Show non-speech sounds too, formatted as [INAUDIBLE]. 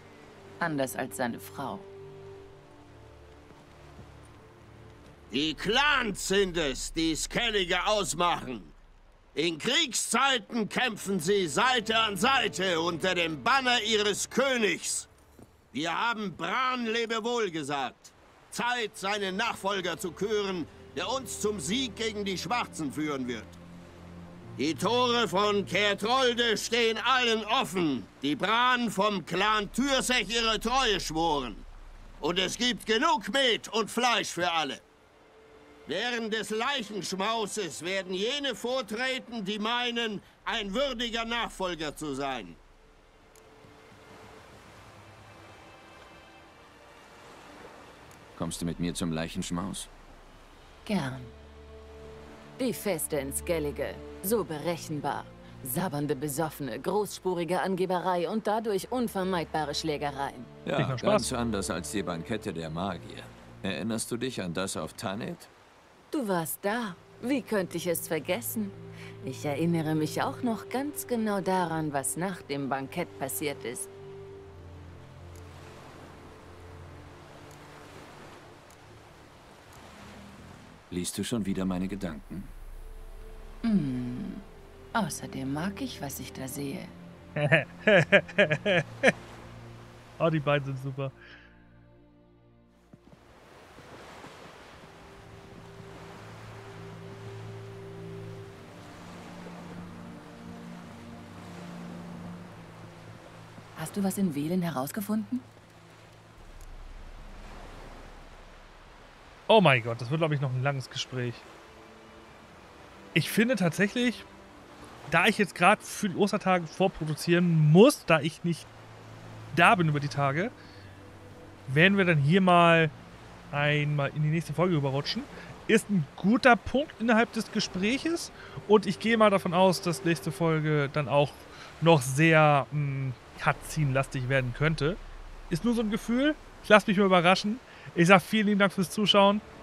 Anders als seine Frau. Die Clans sind es, die Skellige ausmachen. In Kriegszeiten kämpfen sie Seite an Seite unter dem Banner ihres Königs. Wir haben Bran Lebewohl gesagt. Zeit, seinen Nachfolger zu küren, der uns zum Sieg gegen die Schwarzen führen wird. Die Tore von Kertrolde stehen allen offen, die Bran vom Clan Türsech ihre Treue schworen. Und es gibt genug Met und Fleisch für alle. Während des Leichenschmauses werden jene vortreten, die meinen, ein würdiger Nachfolger zu sein. Kommst du mit mir zum Leichenschmaus? Gern. Die Feste in Skellige. So berechenbar. Sabbernde Besoffene, großspurige Angeberei und dadurch unvermeidbare Schlägereien. Ja, ganz anders als die Bankette der Magier. Erinnerst du dich an das auf Tanit? Du warst da. Wie könnte ich es vergessen? Ich erinnere mich auch noch ganz genau daran, was nach dem Bankett passiert ist. Liest du schon wieder meine Gedanken? Hm. Außerdem mag ich, was ich da sehe. [LAUGHS] oh, die beiden sind super. Hast du was in Wählen herausgefunden? Oh mein Gott, das wird, glaube ich, noch ein langes Gespräch. Ich finde tatsächlich, da ich jetzt gerade für die Ostertage vorproduzieren muss, da ich nicht da bin über die Tage, werden wir dann hier mal einmal in die nächste Folge überrutschen. Ist ein guter Punkt innerhalb des Gespräches und ich gehe mal davon aus, dass nächste Folge dann auch noch sehr mh, hm, Cutscene-lastig werden könnte. Ist nur so ein Gefühl. Ich lasse mich mal überraschen. Ich sage vielen lieben Dank fürs Zuschauen